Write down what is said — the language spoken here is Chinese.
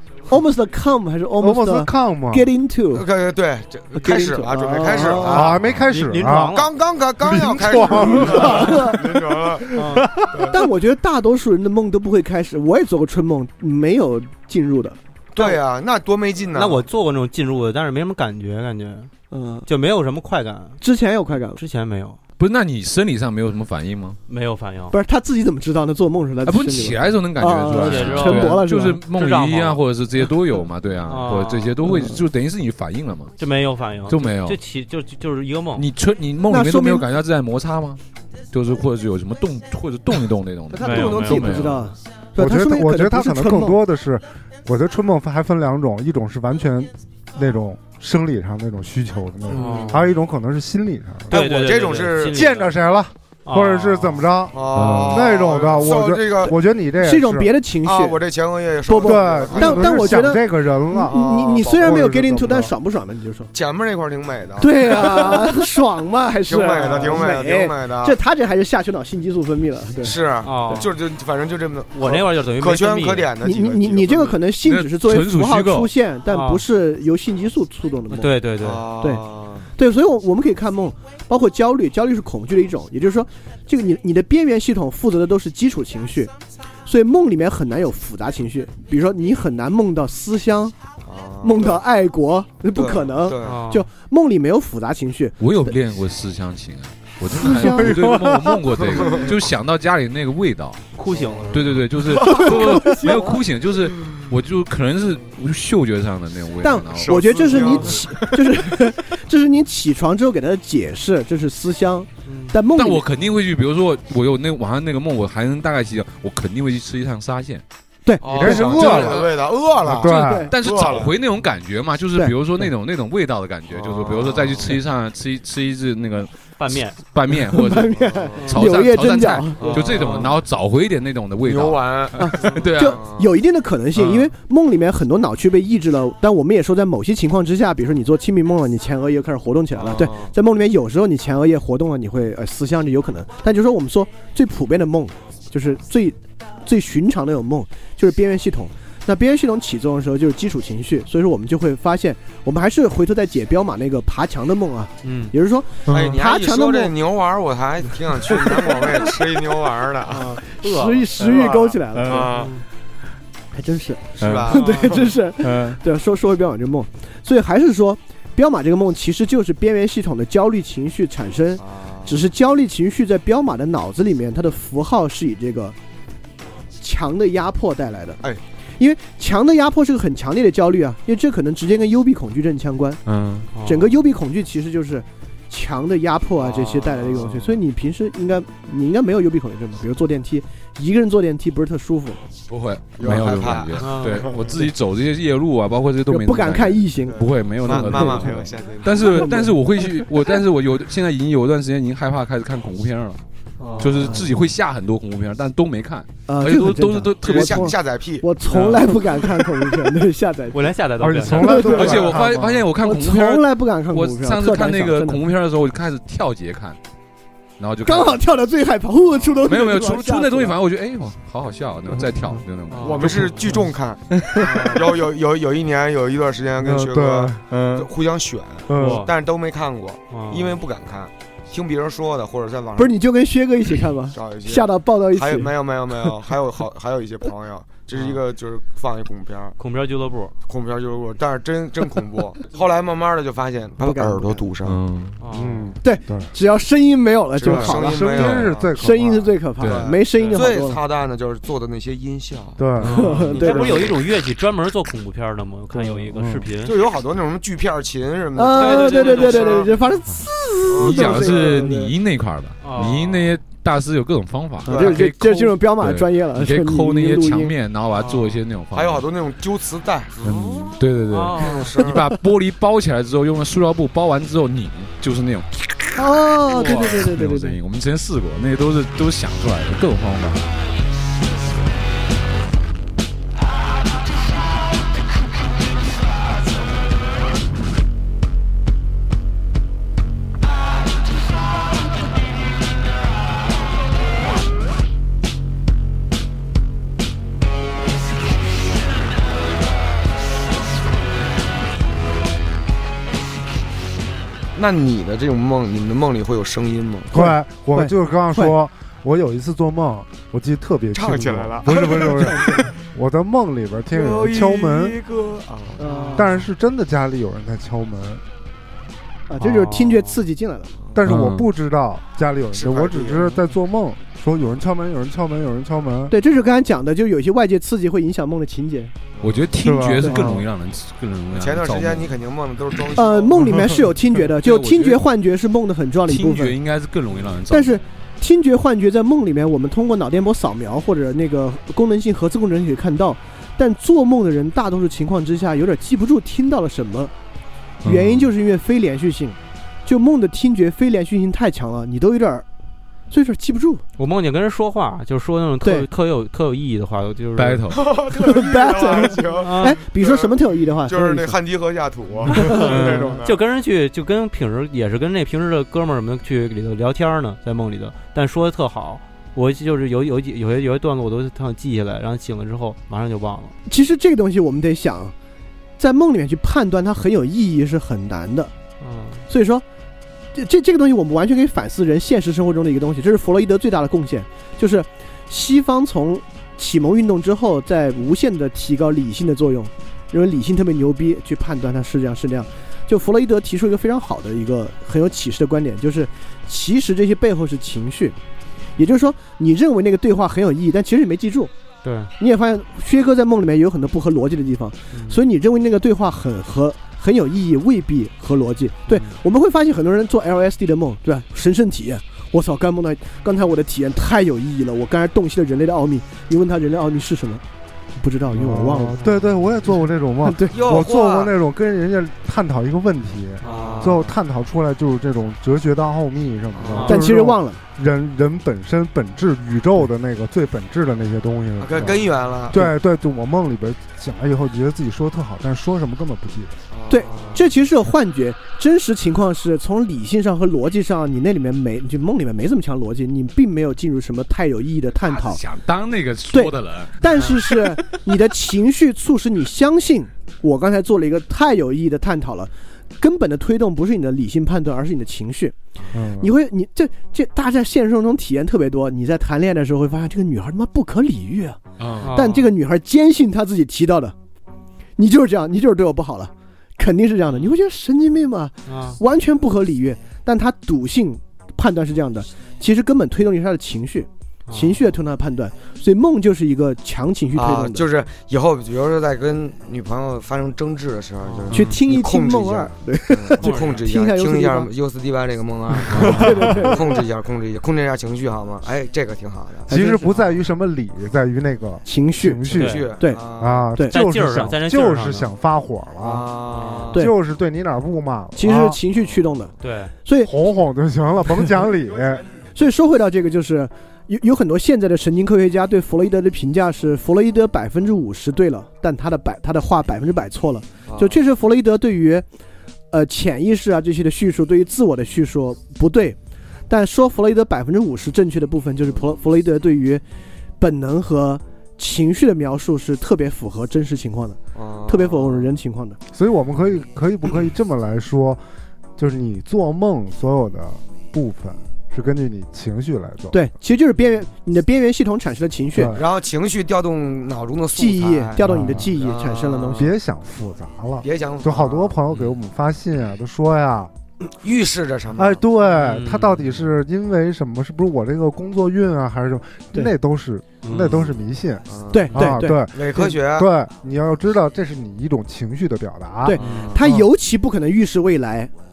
？almost come 还是 almost come 啊 get into？呃对对，这开始了，准备开始了，哦啊，还没开始临啊床，了，刚刚刚刚要开始，临床临床了，嗯但我觉得大多数人的梦都不会开始，我也做过春梦，没有进入的。对呀，那多没劲呢。那我做过那种进入的，但是没什么感觉，感觉嗯，就没有什么快感。之前有快感吗，之前没有，不是，那你生理上没有什么反应吗？没有反应不。是他自己怎么知道呢？做梦时候哎啊，他不呃心是里起来的时候能感觉出啊来，起来之对后晨勃了是就吧是梦知道遗啊，吗或者是这些都有嘛，对啊，啊或者这些都会，嗯就等于是你反应了嘛，就没有反应，就没有就。起就就就是一个梦。你春你梦那里面说都没有明感觉到自然摩擦吗？就是或者是有什么动或者动一动那种的，他没有动不动自己没不有知道。对我觉他说得明我觉得他不是可能春更梦多的是，我觉得春梦还分两种，一种是完全那种生理上那种需求的那种，哦还有一种可能是心理上的，对我对对，这种对是心里见着谁了，或者是怎么着。哦那种的我受觉这个我觉得你这也是一种别的情绪啊，。我这前额叶不受不对不了，哎可但能但是我觉想得这个人了，啊你你你虽然没有 get 或者是怎 into，么但着爽不爽呢？你就说。前面那块儿挺美的，对啊， 爽嘛还是啊挺美的，挺美的，挺美这的，他这还是下丘脑性激素分泌了，对。是，哦，就就反正就这么多，我那会儿就等于可没分圈泌可，点的你几你个。你几个你这个可能性只是作为纯属符号虚构出现，但啊不是由性激素触动的梦。对对对，对对对，所以我我们可以看梦，包括焦虑，焦虑是恐惧的一种，也就是说，这个你你的边缘系统负责的都是基础情绪，所以梦里面很难有复杂情绪，比如说你很难梦到思乡，梦到爱国，这不可能，啊对，哦啊就梦里没有复杂情绪，我有练过思乡情啊，我真的 还思乡对对梦我梦过这个，就想到家里那个味道，哭醒啊了。对对对，就是不不没有哭醒，就是我就可能是嗅觉上的那种味道但。然后我觉得这是你手起，就是这是你起床之后给他的解释，这是思乡。嗯但梦里但我肯定会去，比如说我有那晚上那个梦，我还能大概记得，我肯定会去吃一趟沙县。你这是饿了味道，饿了，啊 对嗯对但是饿找了回那种感觉嘛，就是哎对比如说那种那种味道的感觉，就是比如说再去吃一上吃一吃一只那个拌面，拌面或者是潮柳汕叶潮汕蒸菜饺，就这哦种，然后找回一点那种的味嗯牛道。丸，对就啊，有一定的可能性，嗯因为梦里面很多脑区被抑制了，但我们也说在某些情况之下，比如说你做清明梦了，你前额叶开始活动起来了，对，在梦里面有时候你前额叶活动了，你会呃思乡，这有可能。但就说我们说最普遍的梦，就是最最寻常的那种梦，就是边缘系统。那边缘系统起作用的时候就是基础情绪，所以说我们就会发现，我们还是回头再解彪马那个爬墙的梦啊，嗯，也就是说哎，嗯你还一说这牛丸，我还挺想去南广味吃一牛丸的，啊，饿食欲了啊食欲勾起来了， 啊，还真是，是吧？ 对，真是，嗯， 对，说说回彪马这个梦，所以还是说，彪马这个梦其实就是边缘系统的焦虑情绪产生，啊只是焦虑情绪在彪马的脑子里面，它的符号是以这个强的压迫带来的。哎，因为强的压迫是个很强烈的焦虑啊，因为这可能直接跟幽闭恐惧症相关。嗯，啊整个幽闭恐惧其实就是强的压迫啊这些带来的一个东西，哦所以你平时应该你应该没有幽闭恐惧症吧？比如坐电梯，一个人坐电梯不是特舒服，不会，有没有这害种怕感觉。啊对我自己走这些夜路啊，包括这些都就没不敢看，异形。不会没有那妈个妈妈那陪个我下去， 但是但是我会去我，但是我有现在已经有一段时间已经害怕开始看恐怖片了，就是自己会下很多恐怖片，但都没看，哦啊，而这且个哎都都是都很正常特特别别我吓下从下载屁，我从来不敢看恐怖片，对下载。我连下载都而不且敢从来都不而而且我敢发看发现我 看我恐怖片儿从，来不敢看恐我怖片，上次特看胆那小个真的恐怖片的时候，我就开始跳节看，然后就看刚好跳的最害怕，呼出东西没有没有就往出下出那东西，走反正我觉得哎，我好好笑，那种再跳就那种感觉。我们是聚众 看，啊有有有有一年有一段时间跟学哥嗯互相选，啊嗯，但是都没看过，哦因为不敢看，听别人说的或者在网上不是你就跟薛哥一起看吧，找一些吓到抱到一嗯起还有没有没有没 有，还有好还有一些朋友，这是一哦个就是放一恐怖片儿，恐怖片俱乐部，恐怖片儿就是我，但是真真恐怖。后来慢慢的就发现把不敢耳朵堵上，嗯，哦嗯，只要声音没有了啊就好声了，音声没有音是了。最可声音是怕最可怕的，对没声音就好最多了。操蛋的就是做的那些音效，对，嗯哦对这不是有一种乐器专门做恐怖片的吗？我看有一个嗯视频，就有好多那种什么锯片儿琴什么啊，的。对对对对那种对，声就反正嗯儿你讲的是对对对拟音那块儿吧？哦拟音那些大师有各种方法，啊这可以这这抠这种彪马的专业了，你可以说抠那些录音墙，面，然后把它做一些那种方法。还有好多那种揪磁带，嗯，对对对，哦那种声你儿把玻璃包起来之后，用了塑料布包完之后拧，就是那种哦，对对对对那对种对声对，音，我们之前试过，那些都是都是想出来的，各种方法。那你的这种梦，你们的梦里会有声音吗？后来我会就是刚刚说，我有一次做梦，我记得特别清楚。唱起来了不是不是不是，我在梦里边听有人敲门，歌啊，啊但是是真的家里有人在敲门，啊，这就是听觉刺激进来了。但是我嗯不知道家里有是人，我快只递是在做梦，说有人敲门，有人敲门，有人敲门。对，这就是刚才讲的，就有一些外界刺激会影响梦的情节。我觉得听觉是更容易让人更容易让人前段时造间梦你肯定梦的都是装修。呃，梦里面是有听觉的，就 对我听觉觉得幻觉是梦的很重要的一部听觉分。应该是更容易让人造梦，但是听觉幻觉在梦里面，我们通过脑电波扫描或者那个功能性核磁共振可以看到。但做梦的人大多数情况之下有点记不住听到了什么，原因就是因为非连续性，就梦的听觉非连续性太强了，你都有点儿，所以说记不住。我梦见跟人说话，就是说那种对特特有特有意义的话，就是 battle。 battle，啊哎，比如说什么特有意义的话，啊哎就是什么那意思汗滴禾下 土那种的，嗯就跟人去，就跟平时也是跟那平时的哥们儿们去里头聊天呢，在梦里头，但说的特好。我就是有有几有些有些段落我都特想记下来，然后醒了之后马上就忘了。其实这个东西我们得想，在梦里面去判断它很有意义是很难的。嗯，所以说，这这这个东西我们完全可以反思人现实生活中的一个东西，这是弗洛伊德最大的贡献，就是西方从启蒙运动之后，在无限的提高理性的作用，认为理性特别牛逼，去判断它是这样是那样。就弗洛伊德提出一个非常好的一个很有启示的观点，就是其实这些背后是情绪，也就是说，你认为那个对话很有意义，但其实你没记住。对，你也发现薛哥在梦里面也有很多不合逻辑的地方，嗯所以你认为那个对话很合很有意义，未必合逻辑。对，我们会发现很多人做 LSD 的梦，对吧？神圣体验，我操，刚梦到刚才我的体验太有意义了，我刚才洞悉了人类的奥秘。你问他人类奥秘是什么？不知道，因为我忘了，哦。对对，我也做过这种梦对，我做过那种跟人家探讨一个问题，啊最后探讨出来就是这种哲学的奥秘什么的啊。但其实忘了了。人人本身本质宇宙的那个最本质的那些东啊西。根根源了。对对，就我梦里边讲了以后，觉得自己说的特好，但是说什么根本不记得。对，这其实是有幻觉，真实情况是从理性上和逻辑上，你那里面没，就梦里面没这么强逻辑，你并没有进入什么太有意义的探他讨啊是。想当那个说的人，但是是你的情绪促使你相信我刚才做了一个太有意义的探讨了。根本的推动不是你的理性判断，而是你的情绪。嗯，你会，你这这大家在现实生活中体验特别多。你在谈恋爱的时候会发现，这个女孩他妈不可理喻啊！嗯，但这个女孩坚信她自己提到的，你就是这样，你就是对我不好了，肯定是这样的。你会觉得神经病吗？啊，完全不可理喻。但她笃信判断是这样的，其实根本推动的是她的情绪，情绪来推动她的判断。所以梦就是一个强情绪推动啊的，，就是以后比如说在跟女朋友发生争执的时候，就是去听一听你控制一梦下二，对嗯 去控制一下，听听一一下下优斯迪班这个梦 二，控制一下，控制一下，控制一下情绪好吗？哎，这个挺好的，其实不在于什么理，在于那个情绪情。绪情绪对啊啊，对在就劲儿是上在想那劲儿就上是呢想发火了，啊，对就是对你哪儿不满了，其实是情绪驱动的，对，所以哄哄就行了，甭讲理。所以说回到这个，就是有有很多现在的神经科学家对弗洛伊德的评价是，弗洛伊德百分之五十对了，但他的百他的话百分之百错了。啊就确实弗洛伊德对于呃潜意识啊这些的叙述，对于自我的叙述不对，但说弗洛伊德百分之五十正确的部分，就是弗洛弗洛伊德对于本能和情绪的描述是特别符合真实情况的，啊特别符合人情况的。所以我们可以可以不可以这么来说，就是你做梦所有的部分是根据你情绪来做。，对，其实就是边缘你的边缘系统产生了情绪对、然后情绪调动脑中的素材记忆，调动你的记忆啊产生了东西。别想复杂了。别想啊就好多朋友给我们发信啊，都说呀，预示着什么？哎，对嗯他到底是因为什么？是不是我这个工作运啊，还是什么？对那都是那都是迷信嗯对啊！对对伪科学，对，你要知道这是你一种情绪的表达。对嗯他哦尤其不可能预示未来，